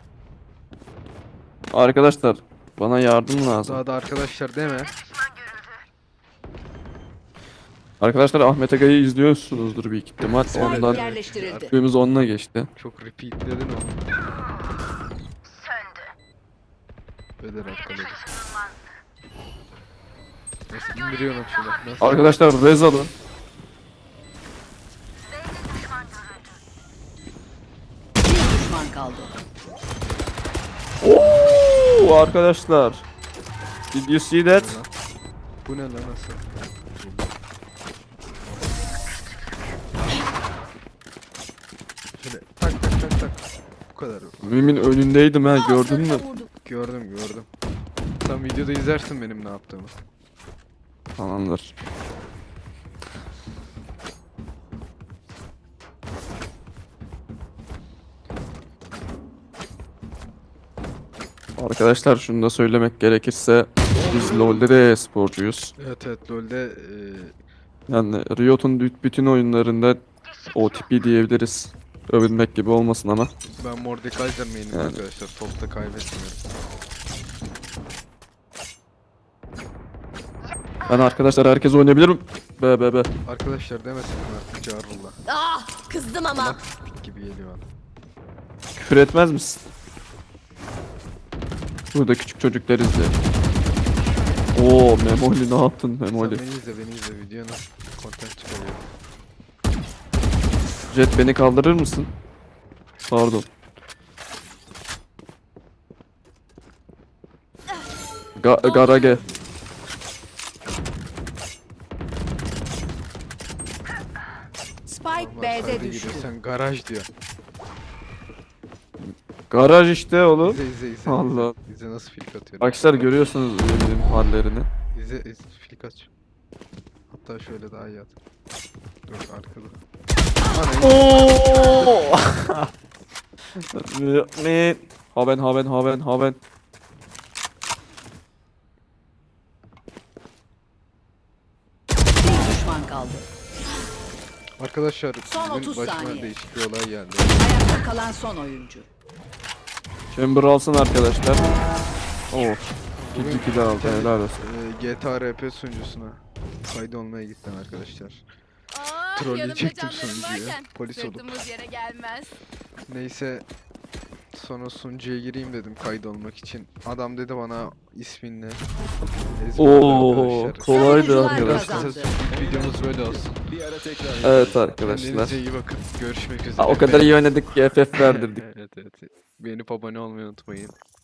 Arkadaşlar bana yardım lazım. Daha da arkadaşlar deme. Arkadaşlar Ahmet Aga'yı izliyorsunuzdur büyük ihtimal. Ondan yerleştirildi. aklımız onunla geçti. Çok repeatledin onu. Beder arkadaş. Nasıl indiriyorum şunu? Nasıl? Arkadaşlar rez alın. Bir düşman kaldı. Oo arkadaşlar. Did you see that? Bu ne lan nasıl? Şöyle tak tak tak tak. Bu kadar. Mümin önündeydim ha gördün mü? Gördüm gördüm. Sen videoda izlersin benim ne yaptığımı. Tamamdır. Arkadaşlar şunu da söylemek gerekirse biz LoL'de de sporcuyuz. Evet evet LoL'de e, Yani Riot'un bü- bütün oyunlarında OTP diyebiliriz. Övünmek gibi olmasın ama. ben Mordekaiser main'im Yani. arkadaşlar. Topta kaybetmiyorum. Ben arkadaşlar herkes oynayabilirim. Be be be. Arkadaşlar demesin mi? Carullah. Ah kızdım ama. Bak gibi geliyor bana. Küfür etmez misin? Burada küçük çocuklar izliyor. Oo Memoli ne yaptın Memoli? Sen beni izle beni izle videona content çıkarıyor. Jet beni kaldırır mısın? Pardon. Ga Garage. Spike B'de düştü. Sen garaj diyor. Garaj işte oğlum. İzle izle izle. Allah. İzle, nasıl flick atıyorum. Arkadaşlar görüyorsunuz benim hallerini. İzle izle flick at. Hatta şöyle daha iyi at. Dur arkada. Ana Oo! Ne? Haven haven haven haven. Bir düşman kaldı. Arkadaşlar Son bugün 30 başıma saniye. değişik bir olay geldi. Ayakta kalan son oyuncu. Chamber alsın arkadaşlar. Oo. İkinci kill aldı helal olsun. Ee, GTA RP sunucusuna kaydolmaya gittim arkadaşlar. Ah, Trolleyecektim sunucuyu. Polis olup. Yere gelmez. Neyse sonra sunucuya gireyim dedim kaydolmak için. Adam dedi bana isminle. Oo, kolaydı arkadaşlar. videomuz böyle olsun. Bir ara tekrar. Evet arkadaşlar. Kendinize iyi bakın. Görüşmek üzere. Ha, o kadar iyi oynadık ki FF verdirdik. evet evet. Beğenip abone olmayı unutmayın.